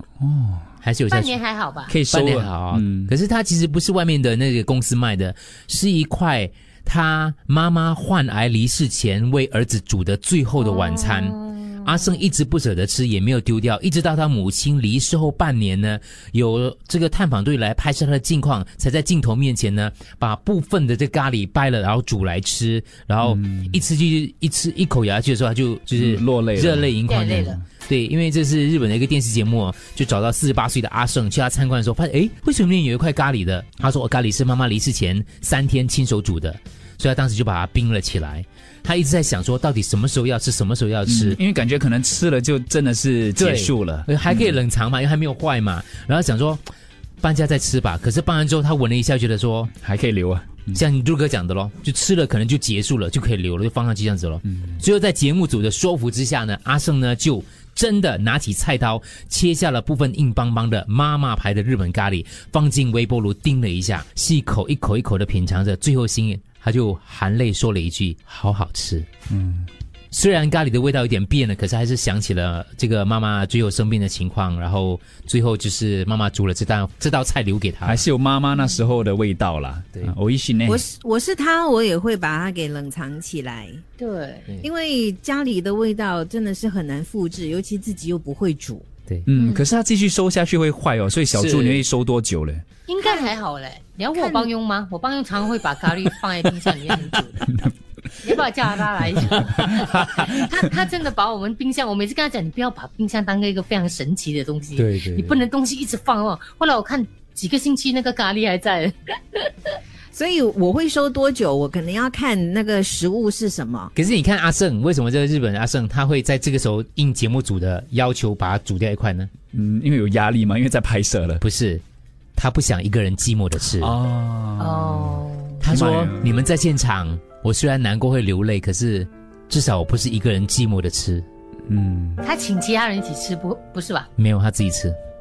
哦，还是有下半去年还好吧？可以收半年了。好、嗯，啊可是它其实不是外面的那个公司卖的，是一块他妈妈患癌离世前为儿子煮的最后的晚餐。哦阿胜一直不舍得吃，也没有丢掉，一直到他母亲离世后半年呢，有这个探访队来拍摄他的近况，才在镜头面前呢，把部分的这咖喱掰了，然后煮来吃，然后一吃就一吃一口咬下去的时候，他就就是嗯落泪了热嗯泪盈眶这热泪样了子。对，因为这是日本的一个电视节目哦，就找到四十八岁的阿胜去他参观的时候，发现诶，为什么里面有一块咖喱的？他说、哦、咖喱是妈妈离世前三天亲手煮的，所以他当时就把它冰了起来。他一直在想说，到底什么时候要吃，什么时候要吃。嗯因为感觉可能吃了就真的是结束了。呃还可以冷藏嘛，因为还没有坏嘛。然后想说搬家再吃吧，可是搬完之后他闻了一下，觉得说还可以留啊，像陆哥讲的咯，就吃了可能就结束了，就可以留了，就放上去这样子咯。最后在节目组的说服之下呢，阿胜呢就真的拿起菜刀切下了部分硬邦邦的妈妈牌的日本咖喱，放进微波炉叮了一下，细口一口一口的品尝着，最后心里他就含泪说了一句：“好好吃。”嗯。虽然咖喱的味道有点变了，可是还是想起了这个妈妈最后生病的情况，然后最后就是妈妈煮了这道这道菜留给他，还是有妈妈那时候的味道啦。对啊，我一心呢，我是我是他，我也会把它给冷藏起来，对，因为家里的味道真的是很难复制，尤其自己又不会煮。对。嗯，可是它继续收下去会坏哦，所以小是猪你会收多久嘞？应该还好嘞。你要问我帮佣吗？我帮佣常常会把咖喱放在冰箱里面很久的。 你要不要叫他来一下？他他真的把我们冰箱，我每次跟他讲，你不要把冰箱当一个非常神奇的东西，对对你不能东西一直放哦。后来我看几个星期那个咖喱还在，所以我会收多久，我可能要看那个食物是什么。可是你看阿胜，为什么这个日本阿胜他会在这个时候应节目组的要求把它煮掉一块呢？嗯，因为有压力嘛，因为在拍摄了。不是，他不想一个人寂寞的吃。啊哦，哦，他说明白：“你们在现场，我虽然难过会流泪，可是至少我不是一个人寂寞的吃，嗯，他请其他人一起吃不不是吧？没有他自己吃，